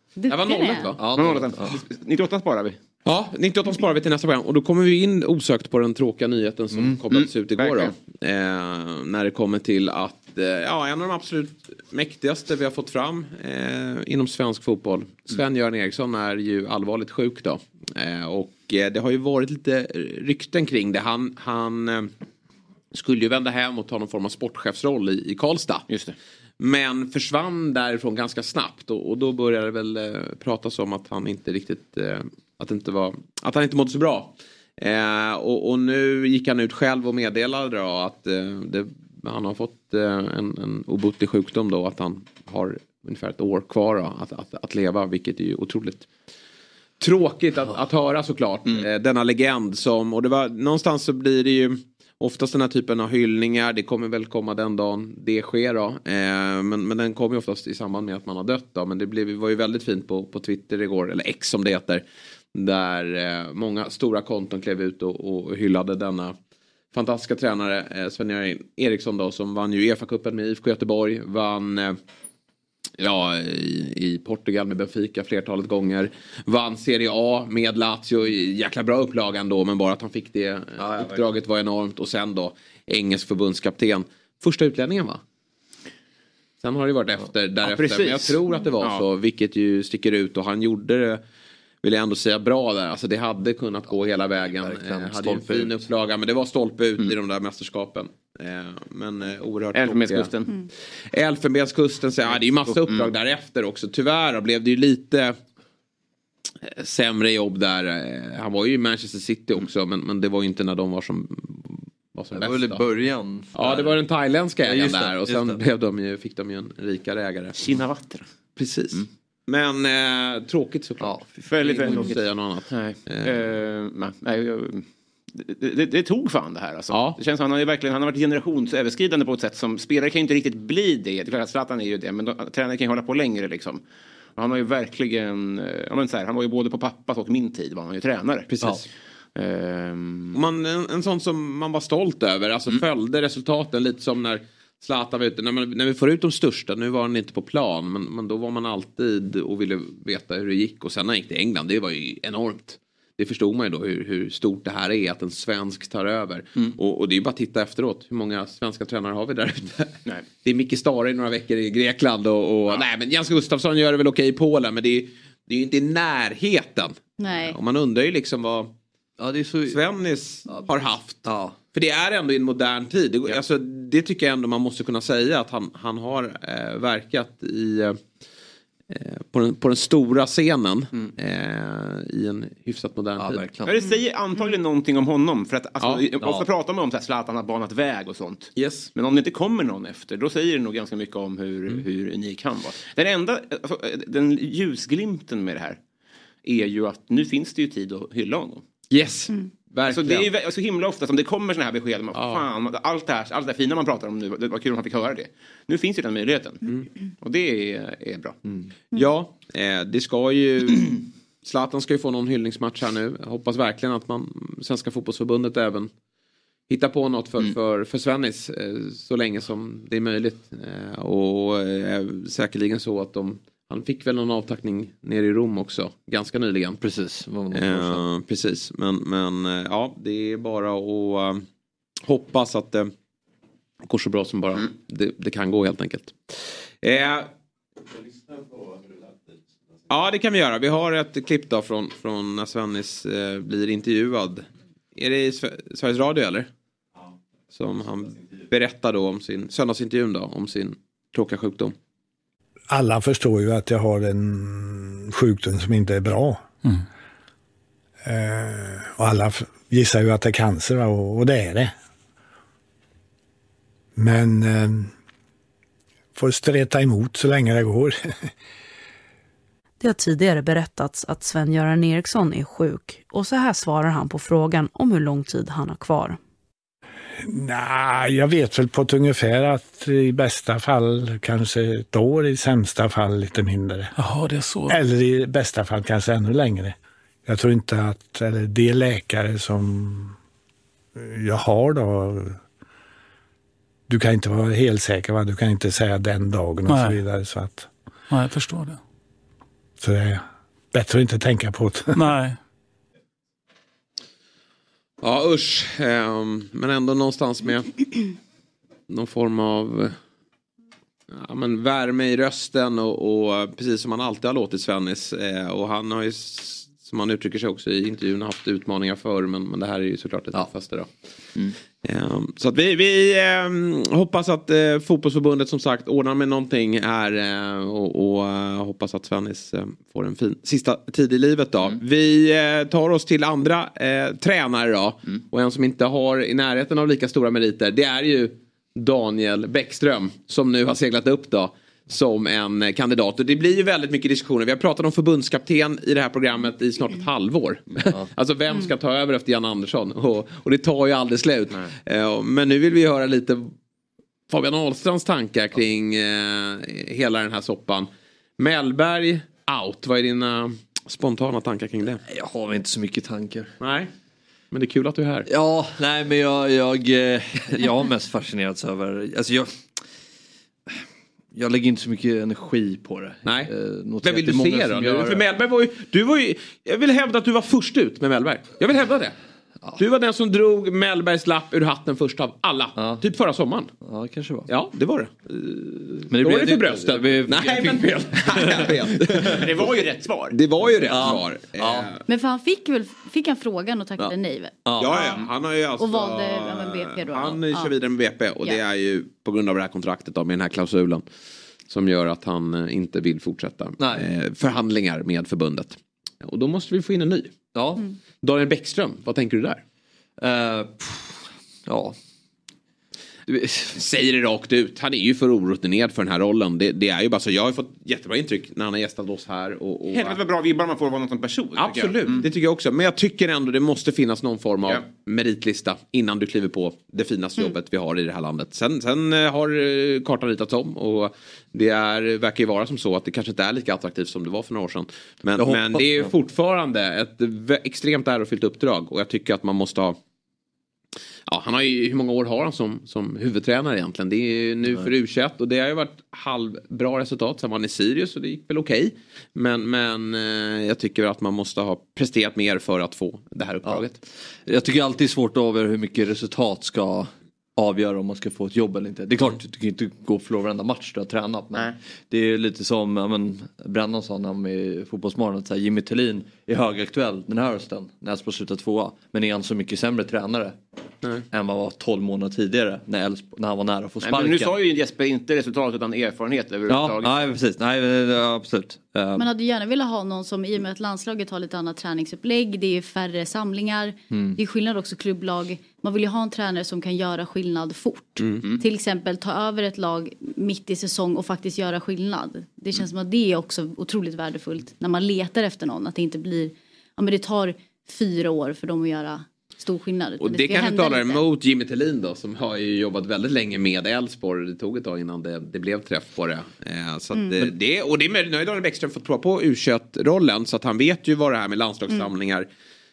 Det var Duktig 01 det. va? Ja, Men 08. 98 sparar vi. Ja, 98 sparar vi till nästa program. Och då kommer vi in osökt på den tråkiga nyheten som kopplades ut igår. Då. Eh, när det kommer till att eh, ja, en av de absolut mäktigaste vi har fått fram eh, inom svensk fotboll. Sven-Göran Eriksson är ju allvarligt sjuk då. Eh, och eh, det har ju varit lite rykten kring det. Han, han eh, skulle ju vända hem och ta någon form av sportchefsroll i, i Karlstad. Just det. Men försvann därifrån ganska snabbt och, och då började det väl eh, pratas om att han inte riktigt, eh, att, inte var, att han inte mådde så bra. Eh, och, och nu gick han ut själv och meddelade då att eh, det, han har fått eh, en, en obotlig sjukdom då, att han har ungefär ett år kvar då, att, att, att leva, vilket är ju otroligt tråkigt att, att höra såklart. Eh, denna legend som, och det var någonstans så blir det ju oftast den här typen av hyllningar. Det kommer väl komma den dagen det sker då. Eh, men, men den kommer ju oftast i samband med att man har dött då. Men det blev, var ju väldigt fint på, på Twitter igår, eller X som det heter. Där eh, många stora konton klev ut och, och hyllade denna fantastiska tränare eh, Sven-Göran Eriksson då som vann ju Uefa-cupen med IFK Göteborg. Vann eh, Ja, i, i Portugal med Benfica flertalet gånger. Vann Serie A med Lazio jäkla bra upplaga ändå men bara att han fick det ja, uppdraget var enormt. Och sen då engelsk förbundskapten. Första utlänningen va? Sen har det varit efter därefter. precis. men jag tror att det var Ja. så vilket ju sticker ut och han gjorde det vill jag ändå säga bra där. Alltså det hade kunnat gå hela vägen. verkligen. Eh, hade en fin ut. upplaga men det var stolpe ut i de där mästerskapen. Eh, men eh, oerhört. Elfenbenskusten. Elfenbenskusten, så, ja, det är ju massa uppdrag därefter också. Tyvärr då blev det ju lite eh, sämre jobb där. Eh, Han var ju i Manchester City också men, men det var ju inte när de var som, var som Det var väl i början. Ja det var den thailändska Ja, ägaren det, där och sen blev de ju, fick de ju en rikare ägare. Shinawatra. Precis. Men eh, tråkigt såklart. Ja, Väldigt, Det går väldigt inte att säga något annat. Nej. Eh, nej, nej, jag- det, det, det tog fan det här alltså. Ja. Det känns som han har verkligen han har varit generationsöverskridande på ett sätt som spelare kan ju inte riktigt bli det. Det är klart att Zlatan är ju det men de, tränare kan ju hålla på längre liksom. Och han har ju verkligen, eh, ja, men så här, han var ju både på pappas och min tid var han ju tränare. Precis. Ehm, Man, en, en sån som man var stolt över, alltså följde resultaten lite som när Zlatan var ute. När, man, när vi får ut de största, nu var han inte på plan, men, men då var man alltid och ville veta hur det gick. Och sen när han gick till England, det var ju enormt. Det förstod man ju då hur, hur stort det här är, att en svensk tar över. Och, och det är ju bara att titta efteråt, hur många svenska tränare har vi där ute? Nej. Det är Micke Stare i några veckor i Grekland och, och nej men Jens Gustafsson gör det väl okej i Polen, men det är, det är ju inte i närheten. Nej. Och man undrar ju liksom vad Ja, det är så... Svennis har haft. Ja. För det är ändå i en modern tid. Det, alltså, det tycker jag ändå man måste kunna säga att han, han har eh, verkat i, eh, på, den, på den stora scenen eh, i en hyfsat modern Ja, tid. Ja, verkligen. det säger antagligen någonting om honom. För att alltså, Ja. ofta pratar man om att Zlatan har banat väg och sånt. Yes. Men om det inte kommer någon efter, då säger det nog ganska mycket om hur, hur unik han var. Den enda, alltså, den ljusglimten med det här är ju att nu finns det ju tid att hylla honom. Yes, Alltså verkligen. det är så himla ofta som det kommer såna här besked att Ja. fan, allt det, här, allt det här fina man pratar om nu, det var kul om han fick höra det. Nu finns ju den möjligheten. Och det är, är bra. Ja, eh, det ska ju... Zlatan ska ju få någon hyllningsmatch här nu. Jag hoppas verkligen att man, Svenska fotbollsförbundet även hittar på något för, för, för Svennis eh, så länge som det är möjligt. Eh, och eh, säkerligen så att de, han fick väl någon avtackning nere i Rom också, ganska nyligen. Precis. Eh, precis, men, men eh, ja, det är bara att eh, hoppas att det går så bra som bara det, det kan gå helt enkelt. Eh, ja, det kan vi göra. Vi har ett klipp då från, från när Svennis eh, blir intervjuad. Är det i Sve- Sveriges Radio eller? Som han berättar då om sin, söndagsintervjun då, om sin tråkiga sjukdom. Alla förstår ju att jag har en sjukdom som inte är bra. Eh, och alla gissar ju att det är cancer och, och det är det. Men eh, får streta emot så länge det går. Det har tidigare berättats att Sven-Göran Eriksson är sjuk och så här svarar han på frågan om hur lång tid han har kvar. Nej, jag vet väl på ett ungefär att i bästa fall kanske ett år, i sämsta fall lite mindre. Jaha, det är så. Eller i bästa fall kanske ännu längre. Jag tror inte att, eller de läkare som jag har då, du kan inte vara helt säker, va? du kan inte säga den dagen och så Nej. vidare. Så, att, Ja, jag förstår det. så det är bättre att inte tänka på det. Nej. Ja usch, ehm, men ändå någonstans med någon form av ja, men värme i rösten och, och eh, precis som han alltid har låtit Svennis. Eh, och han har ju, som han uttrycker sig också i intervjun, haft utmaningar förr men, men det här är ju såklart det tuffaste då. Ehm, Så att vi, vi ehm, hoppas att eh, fotbollsförbundet som sagt ordnar med någonting här eh, och, och eh, hoppas att Svennis får en fin sista tid i livet då. Vi eh, tar oss till andra tränare då. Och en som inte har i närheten av lika stora meriter det är ju Daniel Bäckström som nu har seglat upp då som en eh, kandidat. Och det blir ju väldigt mycket diskussioner. Vi har pratat om förbundskapten i det här programmet i snart ett halvår. alltså vem ska ta över efter Jan Andersson? Och, och det tar ju aldrig slut. Eh, Men nu vill vi höra lite Fabian Ahlstrands tankar kring eh, hela den här soppan. Mellberg out. Vad är dina spontana tankar kring det? Jag har inte så mycket tankar. Nej, men det är kul att du är här. Ja, nej men jag, jag, eh, jag har mest fascinerats över, alltså jag, jag lägger inte så mycket energi på det. Nej. Eh, Vem vill du se då? gör för. Mellberg var ju, du var ju, jag vill hävda att du var först ut med Mellberg. Jag vill hävda det. Du var den som drog Mellbergs lapp ur hatten först av alla. Typ förra sommaren. Ja, det kanske var. Ja, det var det. Men Då var det för det- bröstet. det blev- Nej, jag fick men fel. det var ju rätt svar. Det var ju rätt svar. Ja. Men för han fick väl, fick han frågan och tackade Ja. nej? Ja, ja, han har ju alltså... Och valde, ja, BP då. Han Ja. kör vidare med BP och det Ja. är ju på grund av det här kontraktet då, med den här klausulen. Som gör att han eh, inte vill fortsätta Nej. eh, förhandlingar med förbundet. Och då måste vi få in en ny. Ja. Mm. Daniel Bäckström, vad tänker du där? Pff, ja. Du, Säger det rakt ut, han är ju för orutinerad för den här rollen. Det, det är ju bara så, jag har fått jättebra intryck när han har gästat oss här. Och, och Helvete vad bra vibbar man får av honom som person. tycker. Absolut, det tycker jag också. Men jag tycker ändå det måste finnas någon form av Ja. meritlista innan du kliver på det finaste jobbet vi har i det här landet. Sen, sen eh, har eh, kartan ritats om och det är, verkar ju vara som så att det kanske inte är lika attraktivt som det var för några år sedan. Men, men det är ju fortfarande ett extremt ärofyllt uppdrag och jag tycker att man måste ha Ja, han har ju, hur många år har han som, som huvudtränare egentligen? Det är nu för U21 och det har ju varit halvbra resultat. Sen var han i Sirius och det gick väl okej. Men, men eh, jag tycker att man måste ha presterat mer för att få det här uppdraget. Jag tycker alltid det är svårt att avgöra hur mycket resultat ska avgöra om man ska få ett jobb eller inte. Det är klart, du kan inte gå och förlora varenda match du har tränat. Men det är lite som ja, men, Brännan sa när han var i Fotbollsmorgon att här, Jimmy Tillin är högaktuell den här hösten när Elfsborg slutar tvåa. Men är han så mycket sämre tränare än vad han var 12 månader tidigare när, Elfsborg, när han var nära att få Nej, sparken. men nu sa ju Jesper inte resultat utan erfarenhet Ja, överhuvudtaget. nej, precis. Nej, ja, absolut. Eh, Man hade gärna velat ha någon som, i och med att landslaget har lite annat träningsupplägg, det är färre samlingar, Mm. det är skillnad också klubblag. Man vill ju ha en tränare som kan göra skillnad fort. Mm. Till exempel ta över ett lag mitt i säsong och faktiskt göra skillnad. Det känns som att det är också otroligt värdefullt när man letar efter någon. Att det inte blir, ja men det tar fyra år för dem att göra stor skillnad. Och det ska kanske talar lite. emot Jimmy Tillin då som har ju jobbat väldigt länge med Elfsborg. Det tog ett tag innan det, det blev träff på det. Eh, så att Mm. det, det, och det är möjligt, nu har ju Daniel Bäckström fått prova på u rollen så att han vet ju vad det här med landslagssamlingar,